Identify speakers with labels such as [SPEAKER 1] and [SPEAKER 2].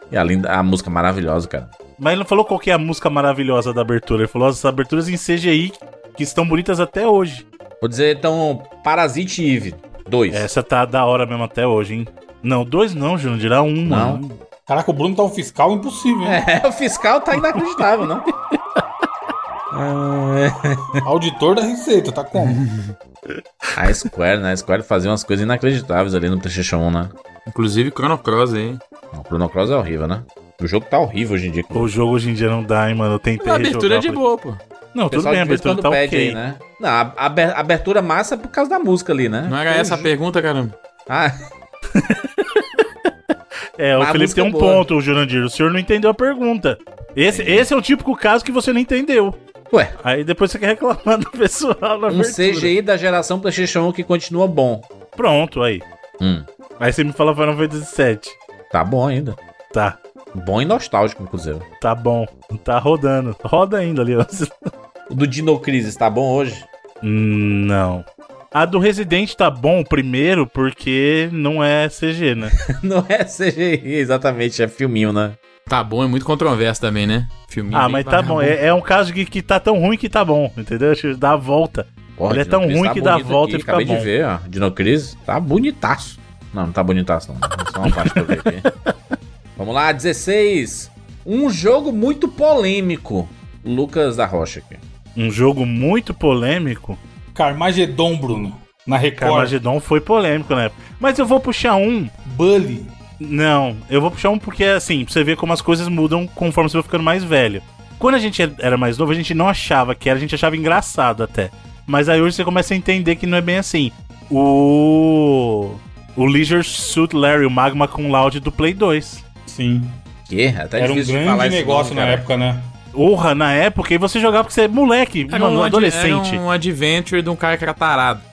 [SPEAKER 1] E a, linda, a música maravilhosa, cara.
[SPEAKER 2] Mas ele não falou qual que é a música maravilhosa da abertura. Ele falou as aberturas em CGI que estão bonitas até hoje.
[SPEAKER 1] Vou dizer, então, Parasite Eve 2.
[SPEAKER 2] Essa tá da hora mesmo até hoje, hein? Não, dois não, Júnior. Dirá um,
[SPEAKER 1] Não.
[SPEAKER 2] mano.
[SPEAKER 3] Caraca, o Bruno tá um fiscal impossível, hein?
[SPEAKER 1] É, o fiscal tá inacreditável, não? Ah,
[SPEAKER 3] Auditor da Receita, tá como?
[SPEAKER 1] é. a Square, né? A Square fazia umas coisas inacreditáveis ali no PlayStation 1, né?
[SPEAKER 4] Inclusive Chrono Cross aí.
[SPEAKER 1] Não, o Chrono Cross é horrível, né? O jogo tá horrível hoje em dia.
[SPEAKER 2] O jogo hoje em dia não dá, hein, mano. Eu tentei
[SPEAKER 4] A abertura é
[SPEAKER 2] rejogar,
[SPEAKER 4] de
[SPEAKER 2] mas-
[SPEAKER 4] boa, pô.
[SPEAKER 2] Não,
[SPEAKER 1] O
[SPEAKER 2] tudo
[SPEAKER 1] pessoal
[SPEAKER 2] bem, a
[SPEAKER 1] de vez em
[SPEAKER 2] abertura
[SPEAKER 1] quando
[SPEAKER 2] tá
[SPEAKER 1] pede
[SPEAKER 2] ok.
[SPEAKER 1] aí, né? Não, a, a aber- abertura massa é por causa da música ali, né?
[SPEAKER 4] Não era essa a pergunta, caramba.
[SPEAKER 1] Ah,
[SPEAKER 2] É, o
[SPEAKER 1] Mas a
[SPEAKER 2] Felipe
[SPEAKER 1] música
[SPEAKER 2] tem um
[SPEAKER 1] é boa.
[SPEAKER 2] ponto, o Jurandir. O senhor não entendeu a pergunta. Esse, esse é o típico caso que você não entendeu.
[SPEAKER 1] Ué.
[SPEAKER 2] Aí depois você quer reclamar do pessoal na
[SPEAKER 1] um
[SPEAKER 2] abertura.
[SPEAKER 1] CGI da geração PlayStation 1 que continua bom.
[SPEAKER 2] Pronto, aí.
[SPEAKER 1] Hum,
[SPEAKER 2] Aí você me fala Final Fantasy VII.
[SPEAKER 1] tá bom ainda.
[SPEAKER 2] Tá,
[SPEAKER 1] Bom e nostálgico, inclusive.
[SPEAKER 2] tá bom. Tá rodando. Roda ainda ali, ó.
[SPEAKER 1] O do Dino Crisis tá bom hoje?
[SPEAKER 2] Hum, Não. A do Resident tá bom primeiro porque não é CG, né?
[SPEAKER 1] Não é CGI, exatamente, é filminho, né?
[SPEAKER 4] Tá bom, é muito controverso também, né? Filminho
[SPEAKER 2] Ah,
[SPEAKER 4] bem
[SPEAKER 2] mas tá bom.
[SPEAKER 4] vagabundo.
[SPEAKER 2] É, é um caso de que tá tão ruim que tá bom, entendeu? Acho que Dá a volta. Ele é tão
[SPEAKER 1] Dinocris
[SPEAKER 2] ruim que dá a
[SPEAKER 1] tá bonito
[SPEAKER 2] volta e fica
[SPEAKER 1] Acabei
[SPEAKER 2] bom.
[SPEAKER 1] de ver, ó. Dinocris tá bonitaço. Não, não tá bonitaço, não. É só uma parte que eu vi aqui. Vamos lá, 16. Um jogo muito polêmico. Lucas da Rocha aqui.
[SPEAKER 2] Um jogo muito polêmico.
[SPEAKER 3] Carmagedon, Bruno. Na Record.
[SPEAKER 2] Carmageddon foi polêmico na época. Mas eu vou puxar um.
[SPEAKER 3] Bully.
[SPEAKER 2] Não, eu vou puxar um porque é assim, pra você ver como as coisas mudam conforme você vai ficando mais velho. Quando a gente é, era mais novo, a gente não achava que era, a gente achava engraçado até. Mas aí hoje você começa a entender que não é bem assim. O. O Leisure Suit Larry, o Magma com Loud do Play 2.
[SPEAKER 3] Sim.
[SPEAKER 1] Que? É Até
[SPEAKER 3] Era um
[SPEAKER 1] difícil de falar
[SPEAKER 3] grande
[SPEAKER 1] esse
[SPEAKER 3] negócio
[SPEAKER 1] nome,
[SPEAKER 3] na
[SPEAKER 1] cara.
[SPEAKER 3] época, né?
[SPEAKER 2] Urra, na época, e você jogava porque você é moleque,
[SPEAKER 4] Era
[SPEAKER 2] mano,
[SPEAKER 4] um ad-
[SPEAKER 2] adolescente.
[SPEAKER 4] Era um adventure de um cara que era tarado.